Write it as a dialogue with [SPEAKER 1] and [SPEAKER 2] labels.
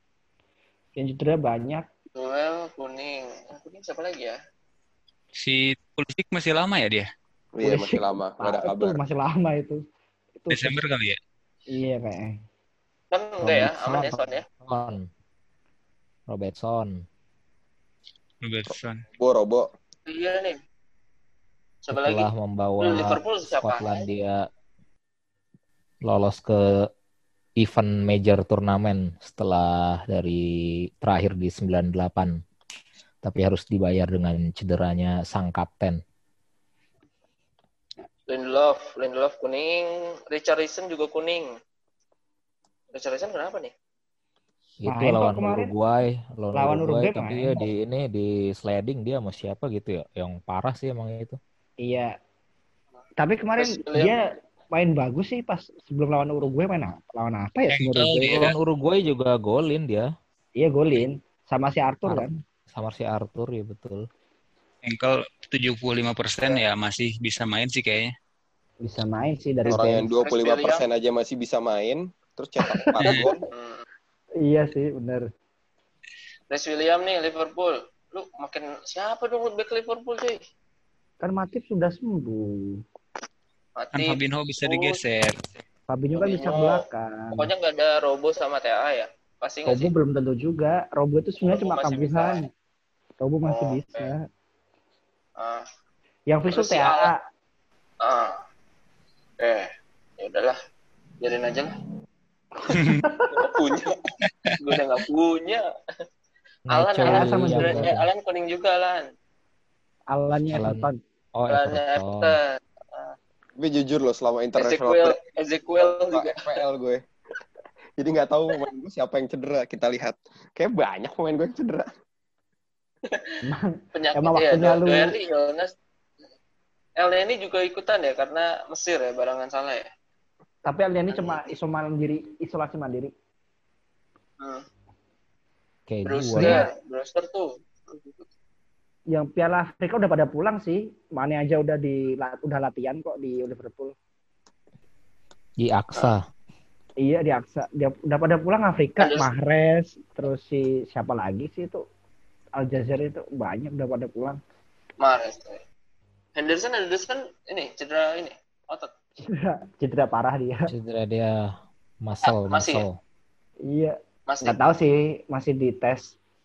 [SPEAKER 1] Yang cedera banyak.
[SPEAKER 2] Duel kuning, kuning siapa lagi ya?
[SPEAKER 3] Si Pulisic masih lama ya dia?
[SPEAKER 4] Iya, masih lama. Ada
[SPEAKER 1] Parah
[SPEAKER 4] kabar.
[SPEAKER 1] tuh masih lama itu. Itu
[SPEAKER 3] Desember kali ya?
[SPEAKER 1] Iya kayaknya.
[SPEAKER 2] Kan enggak ya, aman ya
[SPEAKER 5] Robertson.
[SPEAKER 2] Son ya.
[SPEAKER 5] Robertson. Robertson.
[SPEAKER 3] Robertson.
[SPEAKER 4] Robo, Robo.
[SPEAKER 2] Iya nih. Siapa lagi?
[SPEAKER 5] Setelah membawa
[SPEAKER 2] Liverpool siapa?
[SPEAKER 5] Skotlandia lolos ke event major turnamen setelah dari terakhir di 98. Tapi harus dibayar dengan cederanya sang kapten.
[SPEAKER 2] Lindelof, Lindelof kuning, Richarlison juga kuning. Richarlison kenapa nih?
[SPEAKER 5] Itu
[SPEAKER 1] Main kok
[SPEAKER 5] lawan
[SPEAKER 1] kemarin.
[SPEAKER 5] Uruguay, lawan,
[SPEAKER 1] Lawan
[SPEAKER 5] Uruguay,
[SPEAKER 1] Uruguay
[SPEAKER 5] tapi
[SPEAKER 1] main kok.
[SPEAKER 5] di ini di sliding dia sama siapa gitu ya, yang parah sih emang itu.
[SPEAKER 1] Iya. Tapi kemarin
[SPEAKER 2] William.
[SPEAKER 1] dia main bagus sih pas sebelum lawan Uruguay main apa? Lawan apa ya Uruguay?
[SPEAKER 3] dia.
[SPEAKER 5] Lawan Uruguay juga golin dia
[SPEAKER 1] Iya golin sama si Arthur
[SPEAKER 5] Ar-
[SPEAKER 1] kan.
[SPEAKER 5] sama si Arthur ya betul.
[SPEAKER 3] Ankle 75% ya masih bisa main sih kayaknya.
[SPEAKER 1] Bisa main sih dari
[SPEAKER 4] Orang yang
[SPEAKER 1] bench.
[SPEAKER 4] 25% aja masih bisa main. Terus cetak 4 gol.
[SPEAKER 1] Iya sih bener.
[SPEAKER 2] Chris William nih Liverpool. Lu makin siapa dong back Liverpool cuy?
[SPEAKER 1] Kan Matip sudah sembuh.
[SPEAKER 2] Mati.
[SPEAKER 3] Kan Fabinho bisa digeser.
[SPEAKER 1] Fabinho kan bisa belakang.
[SPEAKER 2] Pokoknya nggak ada Robo sama TA ya. Pasti
[SPEAKER 1] Robo
[SPEAKER 2] sih?
[SPEAKER 1] belum tentu juga. Robo itu sebenarnya
[SPEAKER 2] Robo
[SPEAKER 1] cuma kambuhan. Robo masih
[SPEAKER 2] Oh,
[SPEAKER 1] bisa.
[SPEAKER 2] Ah,
[SPEAKER 1] Yang visu
[SPEAKER 2] Terus si
[SPEAKER 1] TAA.
[SPEAKER 2] ah. Eh, ya udahlah. Biarin aja lah. Nggak punya. Gue udah nggak punya. Alan,
[SPEAKER 5] Nacho
[SPEAKER 2] Alan
[SPEAKER 1] sama
[SPEAKER 2] cedera-
[SPEAKER 5] Williams.
[SPEAKER 2] eh, Alan kuning juga, Alan.
[SPEAKER 1] Alannya
[SPEAKER 5] Alan.
[SPEAKER 1] Everton.
[SPEAKER 5] Oh,
[SPEAKER 2] Alannya
[SPEAKER 5] Everton.
[SPEAKER 2] Everton.
[SPEAKER 4] Gue jujur loh selama international
[SPEAKER 2] Ezekiel
[SPEAKER 4] nggak
[SPEAKER 2] juga.
[SPEAKER 4] FPL gue. Jadi nggak tahu pemain gue siapa yang cedera. Kita lihat. Kayak banyak pemain gue yang cedera.
[SPEAKER 1] Emang
[SPEAKER 2] Penyakit
[SPEAKER 1] Emang
[SPEAKER 2] ya,
[SPEAKER 1] waktunya
[SPEAKER 2] Do-
[SPEAKER 1] lu-
[SPEAKER 2] Doherty, Jonas. El ini juga ikutan ya karena Mesir ya barangan salah ya.
[SPEAKER 1] Tapi Alien ini cuma isoman mandiri, isolasi mandiri.
[SPEAKER 2] Hmm.
[SPEAKER 5] Kayak
[SPEAKER 2] Brewster,
[SPEAKER 5] dua.
[SPEAKER 2] Brewster tuh.
[SPEAKER 1] Yang Piala Afrika udah pada pulang sih. Mane aja udah di udah latihan kok di Liverpool.
[SPEAKER 5] Di Aksa.
[SPEAKER 1] Iya di Aksa. Dia udah pada pulang Afrika,
[SPEAKER 2] Ada-
[SPEAKER 1] Mahrez, terus si siapa lagi sih itu? Al Jazeera itu banyak udah pada pulang.
[SPEAKER 2] Mares. Henderson, Henderson ini cedera ini otot.
[SPEAKER 1] Cedera, cedera parah dia.
[SPEAKER 5] Cedera dia muscle,
[SPEAKER 2] Ah, masih ya?
[SPEAKER 5] muscle.
[SPEAKER 1] Iya,
[SPEAKER 2] Masih.
[SPEAKER 1] nggak tahu sih, masih dites.